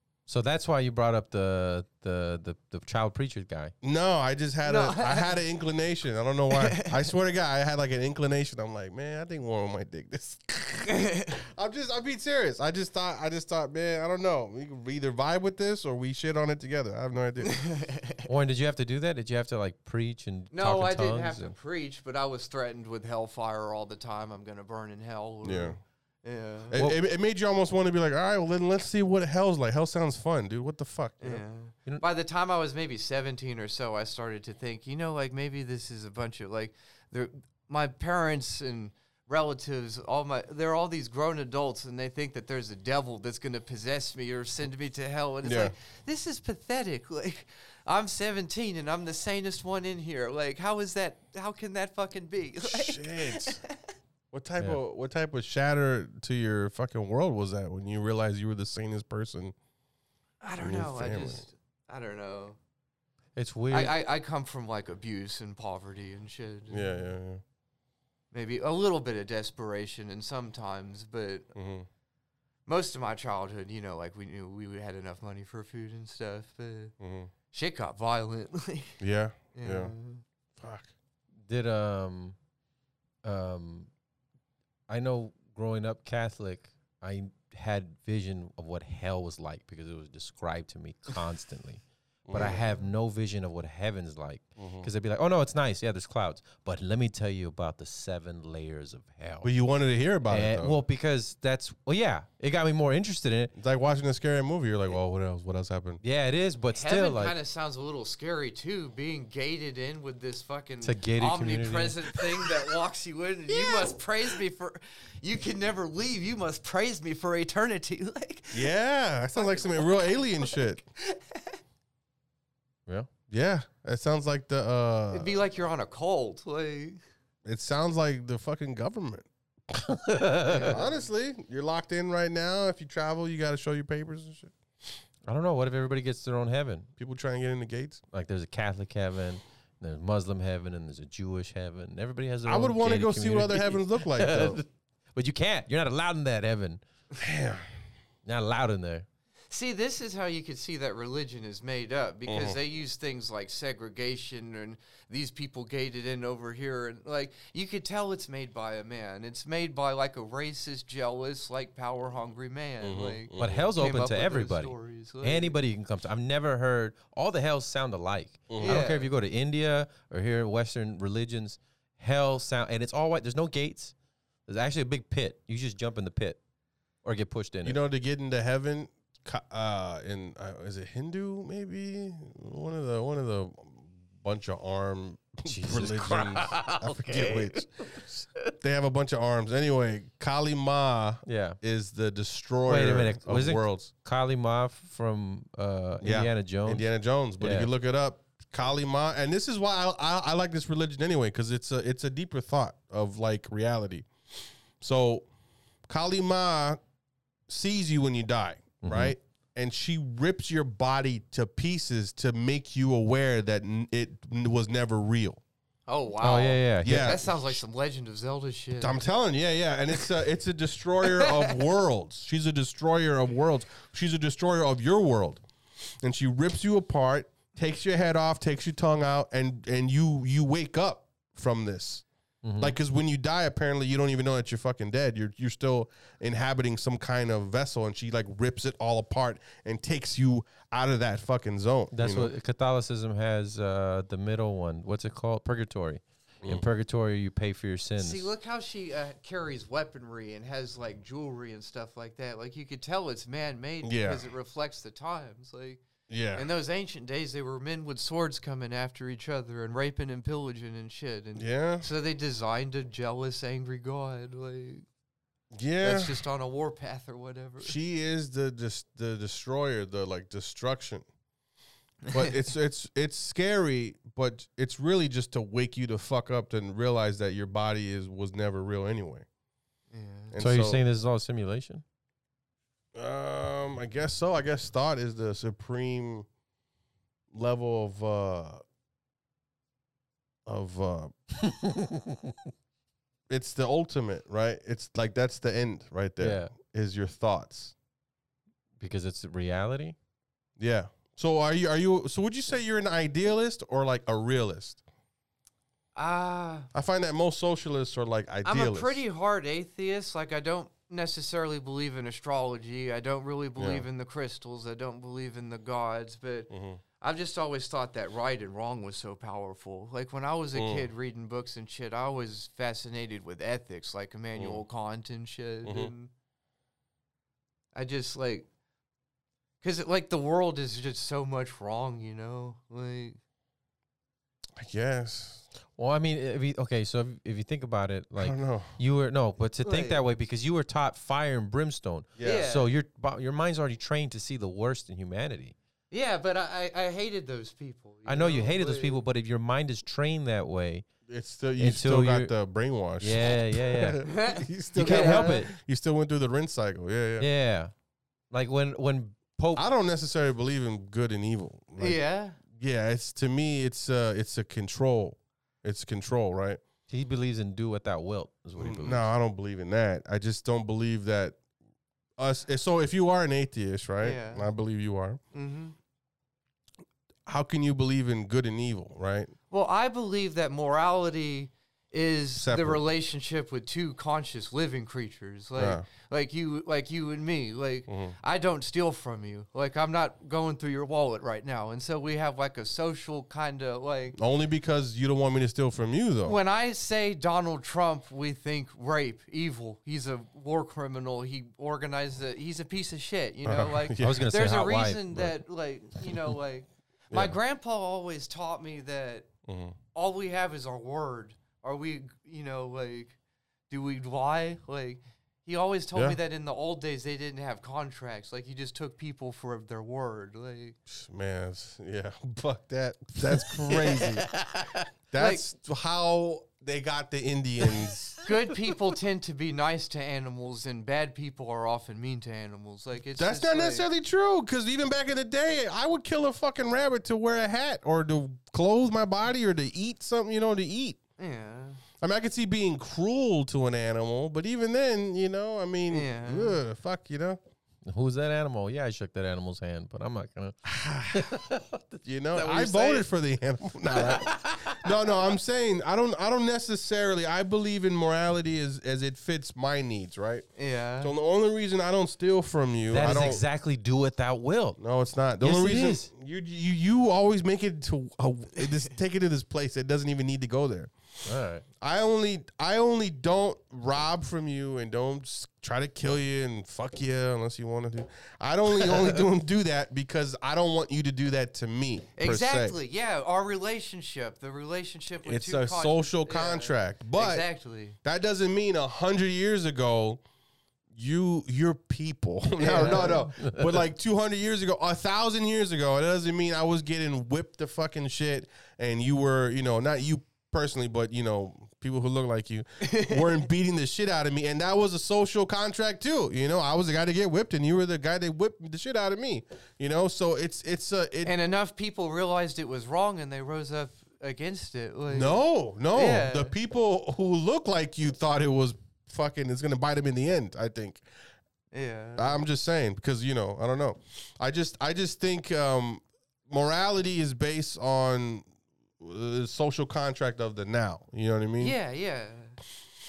So that's why you brought up the the the, the child preacher guy. No, I just had No. a I had an inclination. I don't know why. I swear to God, I had like an inclination. I'm like, man, I think Warren might dig this. I'm just I'm being serious. I just thought I just thought, man, I don't know. We could either vibe with this or we shit on it together. I have no idea. Warren, did you have to do that? Did you have to like preach and talk no, in I didn't tongues have to and- preach, but I was threatened with hellfire all the time. I'm gonna burn in hell. or- Yeah. Yeah. It, Well- it, it made you almost want to be like, all right, well, then let's see what hell's like. Hell sounds fun, dude. What the fuck? you know? Yeah. You know- By the time I was maybe 17 or so, I started to think, you know, like maybe this is a bunch of like, they're, my parents and relatives, all my, they're all these grown adults and they think that there's a devil that's going to possess me or send me to hell. And it's Yeah. like, this is pathetic. Like, I'm 17 and I'm the sanest one in here. Like, how is that? How can that fucking be? Like, Shit. what type Yeah. of what type of shatter to your fucking world was that when you realized you were the sanest person? I don't Your know. I family. just, I don't know. It's weird. I, I, I come from like abuse and poverty and shit. Yeah, yeah, yeah. maybe a little bit of desperation and sometimes but hmm most of my childhood you know like we knew we had enough money for food and stuff but hmm shit got violent like, Yeah. yeah. Yeah. Fuck. did um um I know growing up Catholic, I had vision of what hell was like because it was described to me constantly. But Mm-hmm. I have no vision of what heaven's like because I'd be like, oh no, it's nice. Yeah, there's clouds. But let me tell you about the seven layers of hell. But you wanted to hear about it. And- Though. well, because that's, well, yeah, it got me more interested in it. it's like watching a scary movie. You're like, well, what else? What else happened? Yeah, it is, but still, Heaven like, kind of sounds a little scary too, being gated in with this fucking a gated community. omnipresent thing that walks you in. And You must praise me for, you can never leave. You must praise me for eternity. Like Yeah, that sounds like some real alien shit. yeah. Yeah, that sounds like the. uh it'd be like you're on a cold. Like It sounds like the fucking government. Honestly, you're locked in right now. If you travel, you got to show your papers and shit. I don't know. What if everybody gets their own heaven? People try and get in the gates. Like, there's a Catholic heaven, there's Muslim heaven, and there's a Jewish heaven. and Everybody has their I own would want to gated go see what other community. heavens look like, though. but you can't. You're not allowed in that heaven. Damn. Not allowed in there. See, this is how you could see that religion is made up because they use things like segregation and these people gated in over here, and like you could tell it's made by a man. It's made by like a racist, jealous, like power hungry man. Like, But hell's came open up to with those everybody. stories, like- Anybody can come to. I've never heard all the hells sound alike. I don't Yeah. care if you go to India or here in Western religions. Hell sound and it's all white. There's no gates. There's actually a big pit. You just jump in the pit or get pushed in. You it. know, to get into heaven, co- uh, in uh, is it Hindu? Maybe one of the one of the bunch of arm religions. I forget which. They have a bunch of arms. Anyway, Kali Ma yeah. is the destroyer minute, of wasn't- worlds. Kali Ma from uh, Yeah. Indiana Jones. Indiana Jones. But Yeah. if you look it up, Kali Ma, and this is why I, I, I like this religion anyway, because it's a it's a deeper thought of like reality. So Kali Ma sees you when you die, Mm-hmm. right? And she rips your body to pieces to make you aware that n- it n- was never real. Oh wow! Oh yeah, yeah, yeah. Yeah. That sounds like some Legend of Zelda shit. I'm telling you, yeah, yeah. And it's a it's a destroyer of worlds. She's a destroyer of worlds. She's a destroyer of your world. And she rips you apart, takes your head off, takes your tongue out, and and you you wake up from this. Mm-hmm. Like, cause when you die, apparently you don't even know that you're fucking dead. You're you're still inhabiting some kind of vessel, and she like rips it all apart and takes you out of that fucking zone. That's you know? what Catholicism has. Uh, the middle one. What's it called? Purgatory. Mm. In purgatory, you pay for your sins. See, look how she uh, carries weaponry and has like jewelry and stuff like that. Like you could tell it's man made Yeah. because it reflects the times. Like. Yeah. In those ancient days, they were men with swords coming after each other and raping and pillaging and shit. And yeah. so they designed a jealous, angry god. Like Yeah. that's just on a warpath or whatever. She is the dis- the destroyer, the like destruction. But it's it's it's scary, but it's really just to wake you the fuck up and realize that your body is was never real anyway. yeah. And so, you're saying this is all simulation? Um, I guess so. I guess thought is the supreme level of uh of uh it's the ultimate, right? It's like that's the end right there. Is your thoughts. because it's reality. Yeah. So are you are you so would you say you're an idealist or like a realist? Ah, I find that most socialists are like I'm idealists. a pretty hard atheist. Like I don't necessarily believe in astrology. I don't really believe in the crystals. I don't believe in the gods. But Mm-hmm. I've just always thought that right and wrong was so powerful. Like when I was a kid reading books and shit, I was fascinated with ethics, like Immanuel Kant and shit. And I just like, cause it, like the world is just so much wrong, you know. Like I guess. Well, I mean, if you, okay, so if, if you think about it, I like don't know. you were no, but to think Like- that way because you were taught fire and brimstone. Yeah. Yeah. So your bo- your mind's already trained to see the worst in humanity. yeah, but I I, I hated those people. I know you hated those like- people, but if your mind is trained that way, It's still you Until still got you- the brainwash. yeah, yeah, yeah. you still you can't got- help it. You still went through the rinse cycle. Yeah, yeah. Yeah, like when when Pope I don't necessarily believe in good and evil. Like, yeah. Yeah, it's to me it's uh it's a control. It's control, right? he believes in do what thou wilt is what he believes. No, I don't believe in that. I just don't believe that us eh, so if you are an atheist, right? Yeah. And I believe you are. Mm-hmm. how can you believe in good and evil, right? Well, I believe that morality is Separate. the relationship with two conscious living creatures like Yeah. like you like you and me like i don't steal from you like i'm not going through your wallet right now and so we have like a social kind of like Only because you don't want me to steal from you, though. when I say Donald Trump, we think rape, evil. He's a war criminal. He organized it. He's a piece of shit. You know, like I was gonna say there's a hot wife, reason but- that, like, you know, like my grandpa always taught me that Mm-hmm. all we have is our word. Are we, you know, like, do we lie? Like, he always told Yeah. me that in the old days they didn't have contracts. Like, you just took people for their word. Like, Man, it's- yeah, fuck that. That's crazy. That's how they got the Indians. good people tend to be nice to animals and bad people are often mean to animals like it's That's just not like- necessarily true. Because even back in the day, I would kill a fucking rabbit to wear a hat or to clothe my body or to eat something, you know, to eat. yeah I mean, I could see being cruel to an animal, but even then, you know, I mean, Yeah. ugh, fuck, you know, Who's that animal? Yeah, I shook that animal's hand, but I'm not gonna. you know. what I you're voted saying? for the animal. Nah, I- no, no, I'm saying I don't. I don't necessarily. I believe in morality as as it fits my needs, right? yeah So the only reason I don't steal from you, That I is don't. exactly do it thou wilt. no, it's not. The Yes, only it reason is. you you you always make it to a, it just take it to this place that doesn't even need to go there. All right. I only I only don't rob from you and don't s- try to kill you and fuck you unless you want to do. I don't only only do do that because I don't want you to do that to me. per se. exactly yeah our relationship the relationship with It's two a con- social yeah. contract, but exactly that doesn't mean a hundred years ago you your people no no no but like 200 years ago a thousand years ago it doesn't mean i was getting whipped to fucking shit and you were you know not you personally but you know people who look like you weren't beating the shit out of me and that was a social contract too you know i was the guy to get whipped and you were the guy that whipped the shit out of me you know so it's it's a it, and enough people realized it was wrong and they rose up against it like, No, no. Yeah. The people who look like you thought it was fucking it's gonna bite them in the end, I think. yeah I'm just saying, because you know, I don't know. I just I just think um morality is based on uh, the social contract of the now. You know what I mean? yeah yeah